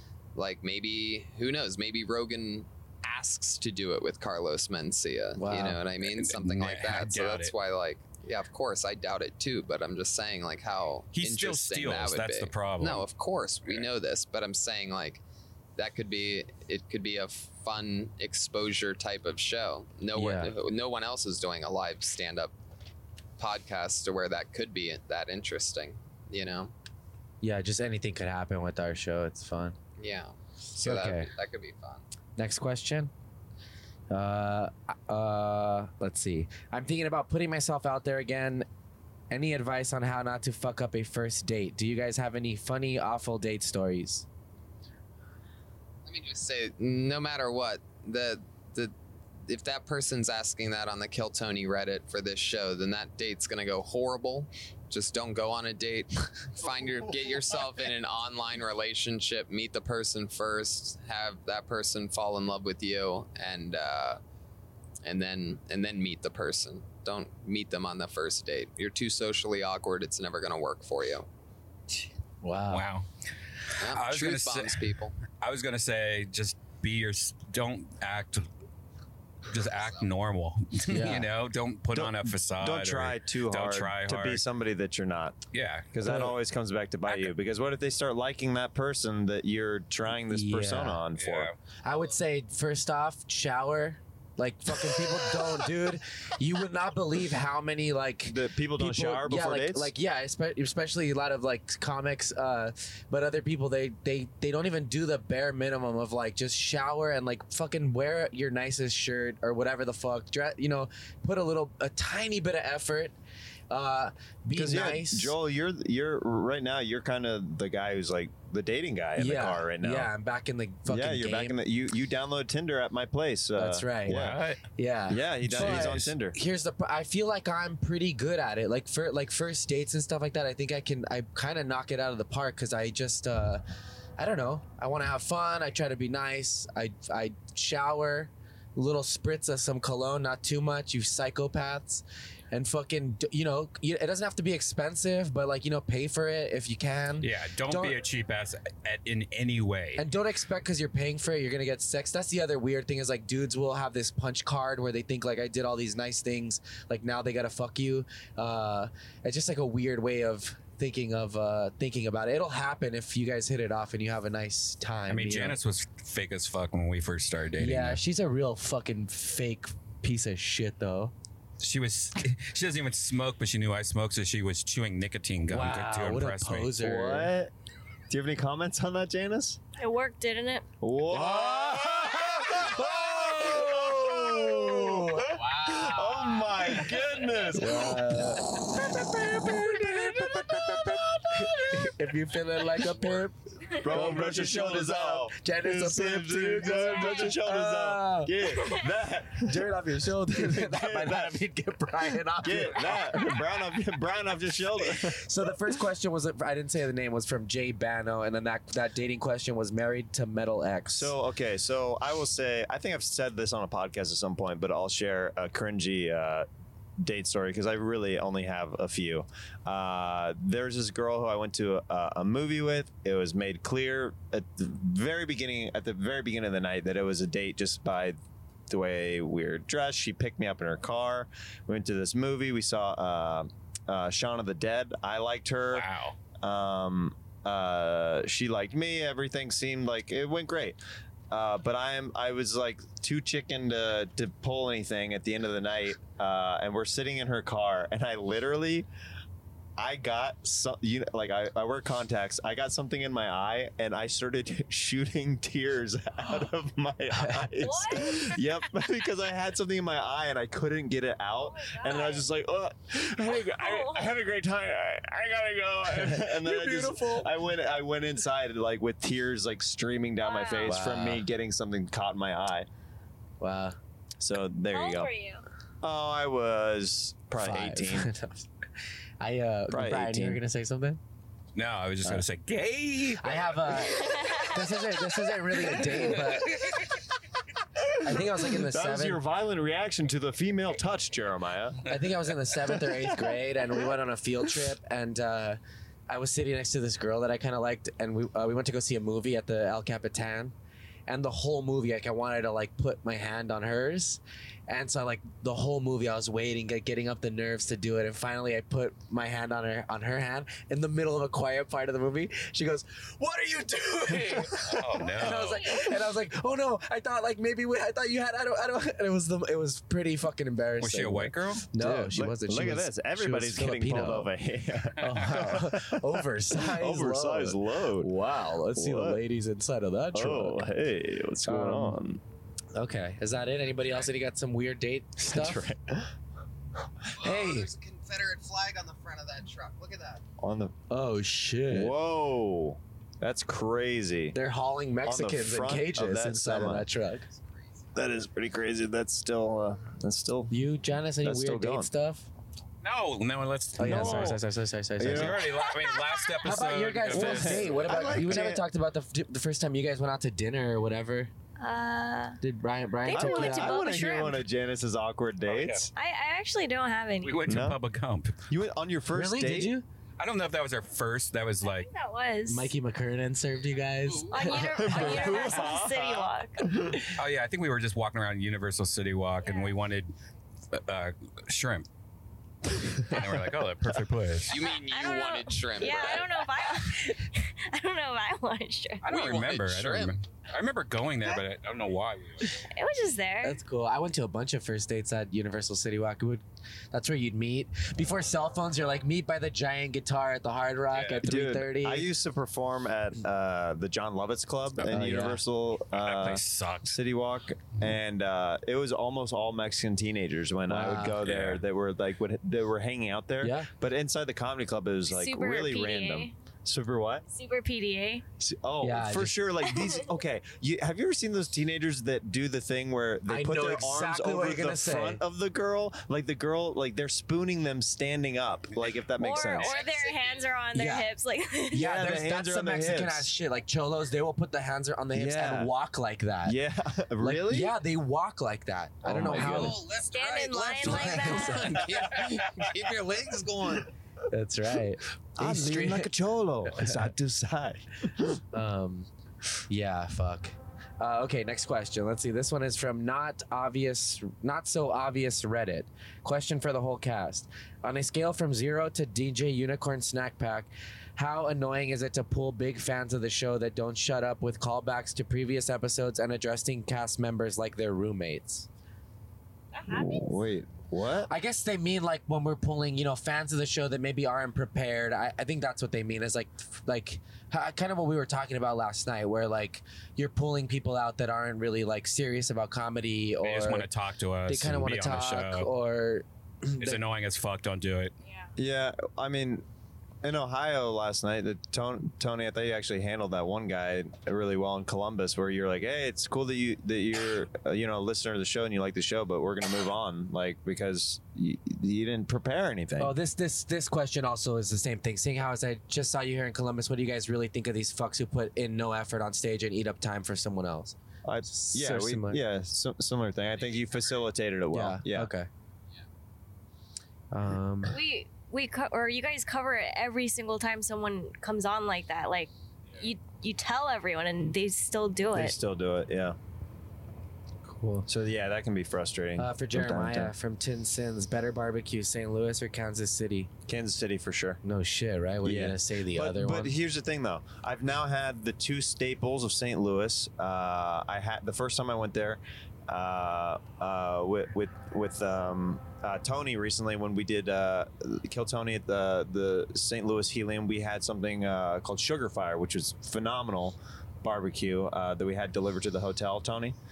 like maybe, who knows? Maybe Rogan asks to do it with Carlos Mencia. You Wow. know what I mean? Something like Nah, I that. So doubt that's it. why, like, yeah, of course, I doubt it too. But I'm just saying, like, how He still interesting steals. that would That's be. the problem. No, of course we Yeah. know this, but I'm saying like that could be it could be a fun exposure type of show. No one no one else is doing a live stand up podcast to where that could be that interesting, you know? Yeah, just anything could happen with our show. It's fun. Yeah. So that Okay. that could be fun. Next question. Uh, uh, let's see. I'm thinking about putting myself out there again. Any advice on how not to fuck up a first date? Do you guys have any funny, awful date stories? Let me just say no matter what, the the if that person's asking that on the Kill Tony Reddit for this show, then that date's gonna go horrible. Just don't go on a date. Find your get yourself in an online relationship. Meet the person first. Have that person fall in love with you, and uh, and then and then meet the person. Don't meet them on the first date. You're too socially awkward. It's never gonna work for you. Wow. Wow. Yeah, I was truth gonna bombs people. I was gonna say just be your. Don't act. Just act normal. Yeah. you know, don't put Don't- on a facade. don't or- try too Oh, don't hard try to be hard. somebody that you're not. yeah. Because that Well, always comes back to bite you. Because what if they start liking that person that you're trying this Yeah. persona on Yeah. for? I would say first off, shower, Like fucking people don't, dude. You would not believe how many like The people don't shower before yeah, like, dates. Like yeah, espe- especially a lot of like comics, uh, but other people they they they don't even do the bare minimum of like just shower and like fucking wear your nicest shirt or whatever the fuck. Dress, you know, put a little a tiny bit of effort. Uh, be because yeah, nice. Joel, you're you're right now. You're kind of the guy who's like the dating guy in the car right now. Yeah, I'm back in the fucking yeah, you're game. back in the you you download Tinder at my place. Uh, That's right. Yeah, yeah. yeah, he down, he's But- on Tinder. Here's the. pr- I feel like I'm pretty good at it. Like for like first dates and stuff like that. I think I can. I kind of knock it out of the park because I just. uh I don't know. I want to have fun. I try to be nice. I I shower, little spritz of some cologne, not too much. You psychopaths, and fucking d- you know you- it doesn't have to be expensive, but like you know pay for it if you can. Yeah, don't, Don't- be a cheap ass at, in any way. And don't expect because you're paying for it, you're gonna get sex. That's the other weird thing is like dudes will have this punch card where they think like I did all these nice things, like now they gotta fuck you. Uh, it's just like a weird way of thinking of uh, thinking about it. It'll happen if you guys hit it off and you have a nice time. I mean, you know? Janice was fake as fuck when we first started dating. Yeah, she's a real fucking fake piece of shit though. She was, she doesn't even smoke, but she knew I smoked, so she was chewing nicotine gum to- to, Wow, Oh, what a impress me. poser. What? Do you have any comments on that, Janice? It worked, didn't it? Whoa! oh Wow. my goodness! if you feeling like a pimp, Bro, brush your shoulders off. Janice a pimp too. Bro, brush your shoulders Ah. off. Get that. Dirt off your shoulders. that might that. not mean get Brian off your Get that. Brown off, brown off your shoulder. So the first question was I didn't say the name was from Jay Bano, and then that that dating question was married to Metal X. So okay, so I will say I think I've said this on a podcast at some point, but I'll share a cringy uh, date story because I really only have a few. Uh, there's this girl who I went to a, a movie with. It was made clear at the very beginning, at the very beginning of the night, that it was a date just by the way we were dressed. She picked me up in her car. We went to this movie. We saw uh, uh, Shaun of the Dead. I liked her Wow. um uh she liked me everything seemed like it went great uh, but I'm I was like too chicken to, to pull anything at the end of the night, uh, and we're sitting in her car, and I literally, I got some you know, like I, I wear contacts, I got something in my eye, and I started shooting tears out of my eyes. What? Yep, because I had something in my eye and I couldn't get it out, Oh my god. and then I was just like, oh, I had a, gr- I, I had a great time. I, I gotta go. And then I just, I went, I went inside like with tears like streaming down my Wow. face from me Wow. getting something caught in my eye. wow, So there How you old go. were you? Oh, I was probably Five. eighteen. I uh, Probably Brian, you were 18. gonna say something. No, I was just Uh, gonna say gay. I have a. This isn't this isn't really a date, but I think I was like in the That was seventh. your violent reaction to the female touch, Jeremiah. I think I was in the seventh or eighth grade, and we went on a field trip, and uh, I was sitting next to this girl that I kind of liked, and we uh, we went to go see a movie at the El Capitan, and the whole movie, like I wanted to like put my hand on hers, and so like the whole movie I was waiting, like, getting up the nerves to do it, and finally I put my hand on her on her hand in the middle of a quiet part of the movie. She goes, "What are you doing?" Oh And I no. was like, and I was like, oh no! I thought like maybe we, I thought you had I don't I don't. And it was the it was pretty fucking embarrassing. was she a white girl? No, Dude, she look, wasn't. Look she at was, this. she was Everybody's getting Filipino. pulled over here. Oh, wow. Oversized. Oversized load. load. Wow. Let's see the What? ladies inside of that Oh, truck. hey, what's going Um, on? Okay. Is that it? Anybody else? Any got some weird date stuff? That's right. Whoa, Hey. There's a Confederate flag on the front of that truck. Look at that. On the Oh shit. whoa, that's crazy. They're hauling Mexicans in front of cages that inside of semi. that truck. It's crazy. That is pretty crazy. That's still uh, that's still. You, Janice, any That's still weird date gone. stuff? No, no. Let's. Oh yeah, no. sorry, sorry, sorry, sorry, sorry, sorry. You We sorry. know, already la- I mean, last How episode. about your guys' of first this- date? What I about like you? Never it. talked about the f- the first time you guys went out to dinner or whatever. Uh, Did Brian? Brian They took went you to out? Bubba wanna hear Shrimp. one of Janice's awkward yeah. dates. I, I actually don't have any. We went to No? Bubba Gump. You went on your first really? date. Did you? I don't know if that was our first. That was I like think that was Mikey McKernan served you guys. Ooh. on, Uni- on Universal City Walk. Oh yeah, I think we were just walking around Universal City Walk, and we wanted uh, uh, shrimp. and we're like, oh, that perfect place. You mean you I don't know. wanted shrimp, Yeah, I right? don't know if I, I don't know if I want shrimp. I don't We want remember. I don't shrimp. remember. I remember going there, but I don't know why. It was just there. That's cool. I went to a bunch of first dates at Universal City Walk. It would- That's where you'd meet. Before cell phones, you're like, meet by the giant guitar at the Hard Rock Yeah. at Dude, 3.30. I used to perform at uh, the John Lovitz Club Oh, in yeah. Universal that uh, place sucks. City Walk, and uh, it was almost all Mexican teenagers when I Wow. would go there Yeah. that were like would that were hanging out there. yeah. But inside the comedy club, it was like Super really PDA. random. Super what? Super PDA. S- Oh, Yeah, for just- sure. Like these. Okay, you, have you ever seen those teenagers that do the thing where they I put know their arms exactly what over you're the gonna front say. of the girl? Like the girl, like they're spooning them standing up. Like if that makes or, sense. or their hands are on their Yeah. hips. Like Yeah, Yeah, the there's, hands that's are some on the Mexican hips. ass shit. Like cholos, they will put the hands on the hips Yeah. and walk like that. yeah, Like, really? Yeah, they walk like that. I Oh don't know my how. goodness. left, Stand in line like keep, keep your legs going. That's right. I They lean straight- like a cholo, side to side. Um, yeah, fuck. Uh, okay, next question. Let's see. This one is from not obvious, not so obvious Reddit. Question for the whole cast: On a scale from zero to DJ Unicorn Snack Pack, how annoying is it to pull big fans of the show that don't shut up with callbacks to previous episodes and addressing cast members like their roommates? that happens. Wait, what? I guess they mean like when we're pulling, you know, fans of the show that maybe aren't prepared. I, I think that's what they mean is like, like ha- kind of what we were talking about last night, where like you're pulling people out that aren't really like serious about comedy or They just want to talk to us. they kind of want to talk show. or it's they- annoying as fuck. Don't do it. Yeah. Yeah, I mean, in Ohio last night, the Tony, Tony, I thought you actually handled that one guy really well in Columbus, where you're like, "Hey, it's cool that you that you're uh, you know a listener to the show and you like the show, but we're gonna move on, like because you, you didn't prepare anything." Oh, this this this question also is the same thing. Seeing how as I just saw you here in Columbus, what do you guys really think of these fucks who put in no effort on stage and eat up time for someone else? I- So yeah, similar. we, yeah, so, similar thing. I think you facilitated it well. Yeah, Okay. Um. We we co- or you guys cover it every single time someone comes on like that. Like you you tell everyone and they still do they it. still do it. Yeah, Cool. so yeah, that can be frustrating. Uh, for from time to Jeremiah time. from Tin Sins, better barbecue, St. Louis or Kansas City? Kansas City for sure. No shit, right? What are you Yeah. gonna say? The but, other but one. here's the thing, though. I've now had the two staples of St. Louis. Uh, I had the first time I went there uh, uh, with with with um, uh, Tony recently when we did uh, Kill Tony at the the St. Louis Helium. We had something uh, called Sugar Fire, which was phenomenal barbecue uh, that we had delivered to the hotel, Tony.